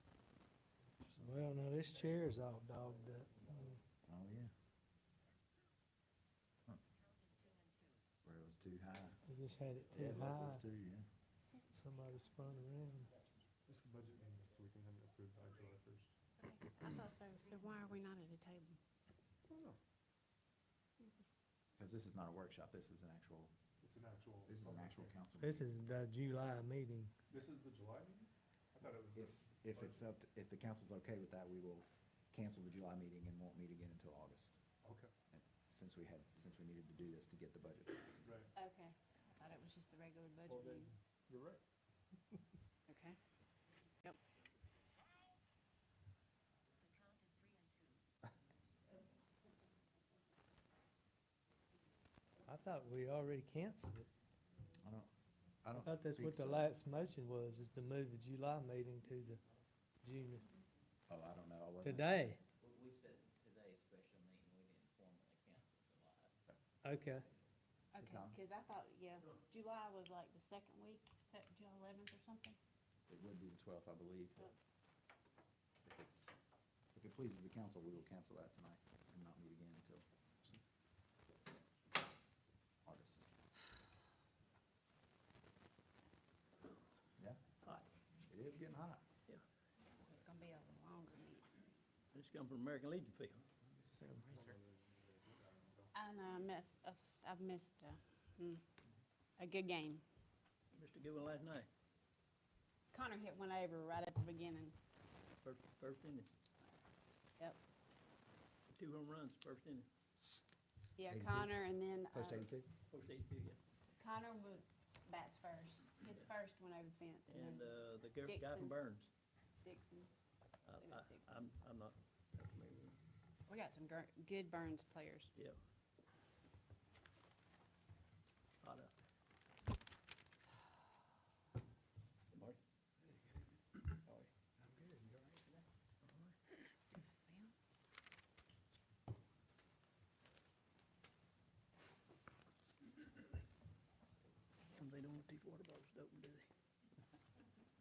Well, now this chair is all dogged up. oh yeah. Huh. Where it was too high. We just had it Yeah, too that was high. too, yeah. Somebody spun around. It's the budget meeting, so we can have it approved by July first. I thought so. So why are we not at a table? Oh, no. Cause this is not a workshop, this is an actual, It's an actual. this is an public actual hearing. council. This meeting. is the July meeting. This is the July meeting? I thought it was. If, if it's up, to- if the council's okay with that, we will cancel the July meeting and won't meet again until August. the- Okay, Since we had, since we needed to do this to get the budget passed. right. Okay. I thought it was just the regular budget Well, then, meeting. you're right. Okay. I thought we already canceled it. I don't, I I don't. thought that's think what the so. last motion was, is to move the July meeting to the June, Oh, I don't know, I wasn't. today. We, we said today special meeting, we didn't formally cancel July. Okay, Okay, time? cause I thought, yeah, July was like the second week, sep- July eleventh or something. It would be the twelfth, I believe. but If it's, if it pleases the council, we will cancel that tonight and not meet again until August. Yeah? Hot. It is getting hot. So it's gonna be a longer meeting. This come from American Legion Field. uh, I know, I missed, I s- I've missed, uh, hmm, a good game. Mr. Goodwin last night, Connor hit one over right at the beginning. first, first inning. Yep. Two home runs, first inning, Yeah, 82. Connor and then, uh, Post eighty-two? first eighty-two, yeah. Connor would bats first, hit the first one over the fence and And, then uh, the guy guy Dixon. from Burns. Dixon. I, It was I, Dixon. I'm, I'm not, that's me. We got some gr- good Burns players. yeah. Hot out there. Good morning. How are you? Damn, they don't want these water bottles to open, do they?